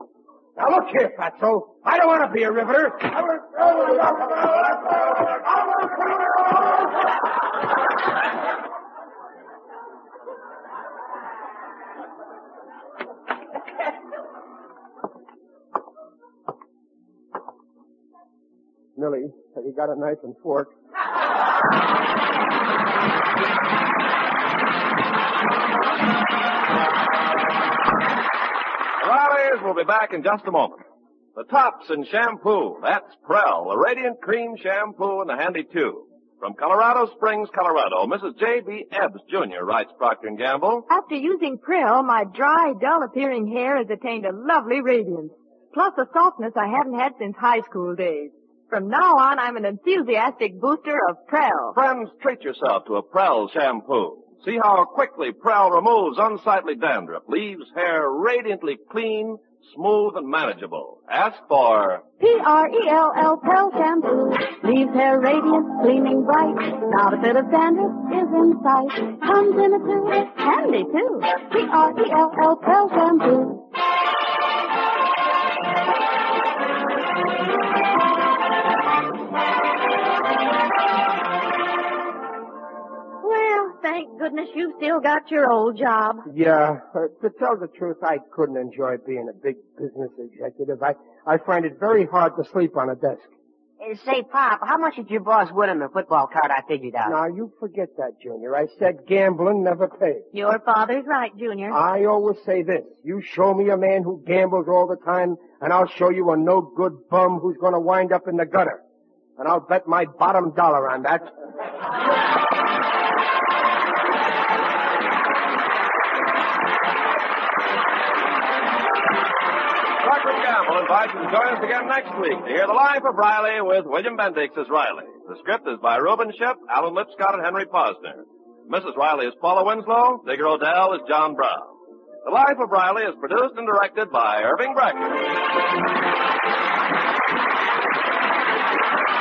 Now look here, Fatso. I don't want to be a riveter. I want Millie, have you got a knife and fork? The Rileys will be back in just a moment. The tops in shampoo. That's Prell, the radiant cream shampoo in the handy tube. From Colorado Springs, Colorado, Mrs. J.B. Ebbs, Jr. writes Procter & Gamble. After using Prill, my dry, dull-appearing hair has attained a lovely radiance, plus a softness I haven't had since high school days. From now on, I'm an enthusiastic booster of Prell. Friends, treat yourself to a Prell shampoo. See how quickly Prell removes unsightly dandruff, leaves hair radiantly clean, smooth, and manageable. Ask for P-R-E-L-L E Pearl Shampoo leaves hair radiant, gleaming bright. Not a bit of dandruff is in sight. Comes in a tube, handy too. P-R-E-L-L Pearl Shampoo. Well, thank goodness you've still got your old job. Yeah, uh, to tell the truth, I couldn't enjoy being a big business executive. I, I find it very hard to sleep on a desk. Hey, say, Pop, how much did your boss win on the football card I figured out? Now, you forget that, Junior. I said gambling never pays. Your father's right, Junior. I always say this. You show me a man who gambles all the time, and I'll show you a no-good bum who's going to wind up in the gutter. And I'll bet my bottom dollar on that. Procter & Gamble invites you to join us again next week to hear The Life of Riley with William Bendix as Riley. The script is by Reuben Shep, Alan Lipscott, and Henry Posner. Mrs. Riley is Paula Winslow. Digger Odell is John Brown. The Life of Riley is produced and directed by Irving Brecker.